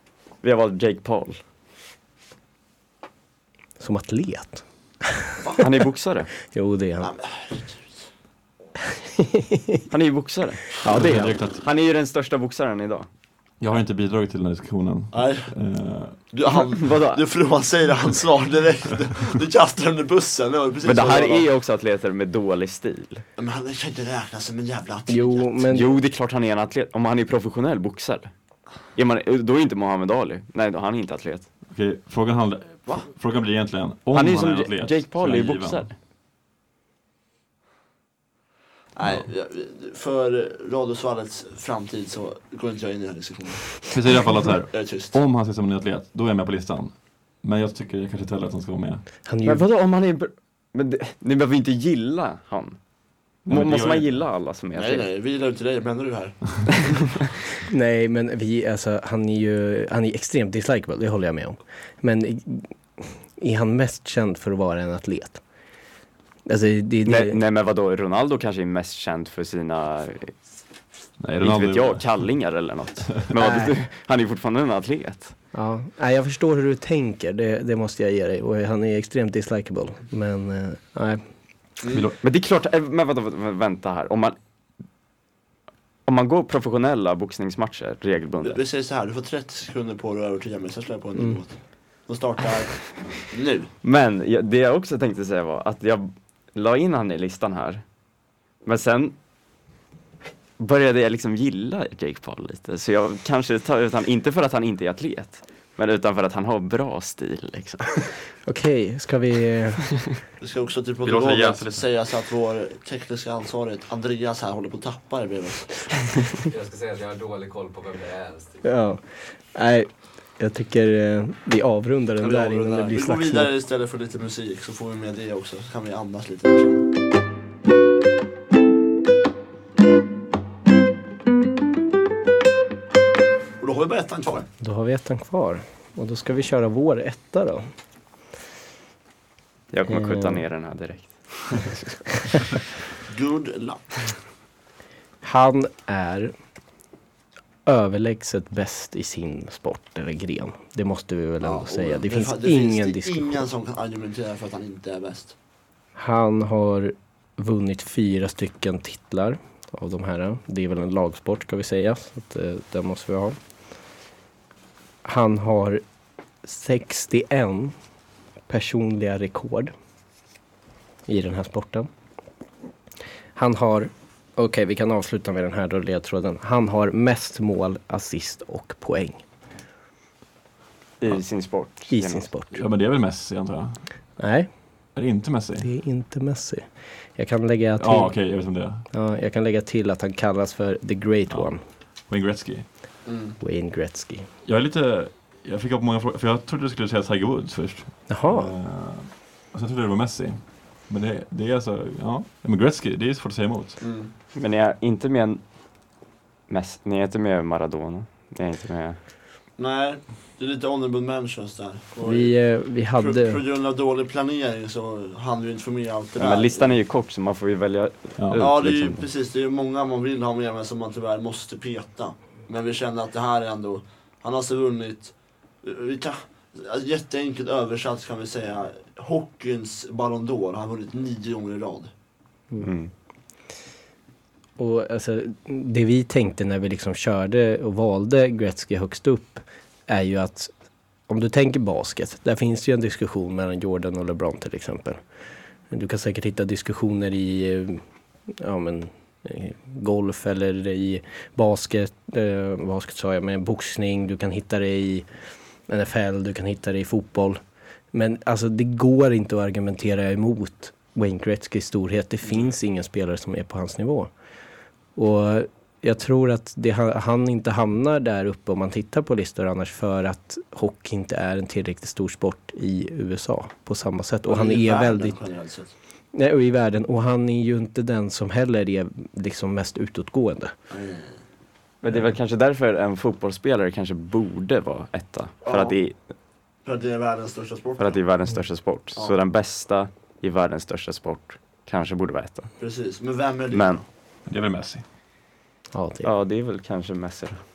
Vi har valt Jake Paul. som atlet. Han är boxare. Jo, det är han. Ja, men herregud. Han är ju boxare. Ja, det är han. direkt att Han är ju den största boxaren idag. jag har inte bidragit till den här diskussionen. Nej, Eh, du, han, Vadå? du förlorar säger hans svar direkt. Du, du kastar under bussen. Det var precis Men det vad här jag var. är ju också atleter med dålig stil. Men han kan inte räknas som en jävla atlet. Jo, men Jo, det är klart han är en atlet. Om han är professionell boxare. Är man, då är inte Muhammad Ali. Nej, då han är inte atlet. Okej, frågan, handlar, Va? frågan blir egentligen om han är ju han som är atlet. Jake Paul, så är ju given. boxare. Nej, jag- för Radiosvallets framtid så går inte jag in i den här diskussionen. Vi säger i alla fall att så här, Jag är tyst. om han ses som en atlet, då är jag med på listan. Men jag tycker kanske inte heller att han ska vara med. han är Men ju... vadå om han är... br- Men det, ni behöver inte gilla han. men det Må, måste gör man jag. gilla alla som är Nej, atleter? nej, vi gillar inte dig. Menar du här? Nej, men vi, alltså, han är ju han är extremt dislikable, det håller jag med om. Men i- är han mest känd för att vara en atlet? Alltså, det, det, Nej, nej men vadå, Ronaldo kanske är mest känd för sina, Nej, inte Ronaldo- vet jag, kallingar eller något. Men vad, Nej. han är ju fortfarande en atlet. Ja, nej, jag förstår hur du tänker, det, det måste jag ge dig. Och han är extremt dislikable, men eh, nej. Men det är klart, eh, men vadå, vadå, vänta här, om man om man går professionella boxningsmatcher Vi- regelbundet. Vi säger så här, du får 30 sekunder på dig att övertyga mig, sen slår jag på en Mm. ny låt. De startar nu. Men jag, det jag också tänkte säga var att jag la in han i listan här. Men sen började jag liksom gilla Jake Paul lite. Så jag kanske tar ut han, inte för att han inte är atlet. Men utan för att han har bra stil liksom. Okej, ska vi... eh, Vi ska också till låter protokollet jävligt. säga så att vår tekniska ansvarig Andreas här håller på att tappa det bredvid oss. Jag ska säga att jag har dålig koll på vem det är ens. Ja, nej, jag tycker eh, vi avrundar den Vi där avrundar innan det här. blir Vi går slagsmål. vidare istället för lite musik så får vi med det också, så kan vi andas lite. här sen. Och då har vi bara ettan kvar. Då har vi ettan kvar. Och då ska vi köra vår etta då. Jag kommer skjuta Mm. ner den här direkt. Good luck. Han är överlägset bäst i sin sport eller gren. Det måste vi väl ändå Ja, och säga. Det, fa- finns det ingen det diskussion. ingen som kan argumentera för att han inte är bäst. Han har vunnit fyra stycken titlar av de här. Det är väl en lagsport ska vi säga. Så att, eh, den måste vi ha. Han har 61 personliga rekord i den här sporten. Han har, okej vi kan avsluta med den här då ledtråden. Han har mest mål, assist och poäng I sin sport. i genom- sin sport. Ja, men det är väl Messi antar jag? Nej, Är det inte Messi? det är inte Messi. Jag kan lägga till, Ja, okej, jag vet om det är. ja, jag kan lägga till att han kallas för the great Ja. one. Wayne Gretzky. Mm. Wayne Gretzky. Jag är lite... Jag fick upp många frågor, för jag trodde du skulle säga Tiger Woods först. Jaha, Eh, och sen trodde jag det var Messi. Men det, det är alltså, ja. Men Gretzky, det är svårt att säga emot. Mm. Men ni är inte med mest, ni är inte med Maradona. Ni är inte med. Nej, det är lite honorable mentions där. Och vi, eh, vi på, på hade... grund av dålig planering så hann vi inte få med allt det där. Men listan är ju kort så man får ju välja. Ja. Ja, det är ju liksom. precis. Det är ju många man vill ha med men som man tyvärr måste peta. Men vi känner att det här är ändå... Han har alltså vunnit... Vi kan, alltså, jätteenkelt översatt kan vi säga. Hockeyns Ballon d'Or har han vunnit nio gånger i rad. Mm. Och alltså, det vi tänkte när vi liksom körde och valde Gretzky högst upp är ju att om du tänker basket, där finns ju en diskussion mellan Jordan och LeBron till exempel. Du kan säkert hitta diskussioner i eh, ja, men, eh, golf eller i basket, eh, basket sa jag, men boxning, du kan hitta det i NFL, du kan hitta det i fotboll. Men alltså det går inte att argumentera emot Wayne Gretzkys storhet. Det finns ingen spelare som är på hans nivå. Och jag tror att det, han han inte hamnar där uppe om man tittar på listor annars för att hockey inte är en tillräckligt stor sport i USA på samma sätt. Och han I är världen väldigt generellt sett. Nej, och i världen. Och han är ju inte den som heller är liksom mest utåtgående. Mm. Men det är väl kanske därför en fotbollsspelare kanske borde vara etta. För Ja. att det är För att det är världens största sport. För att det är världens största sport. Ja. Så den bästa i världens största sport kanske borde vara etta. Precis. Men vem är det? Men, Det är väl Messi. Ja, typ. det. ja det är väl kanske Messi.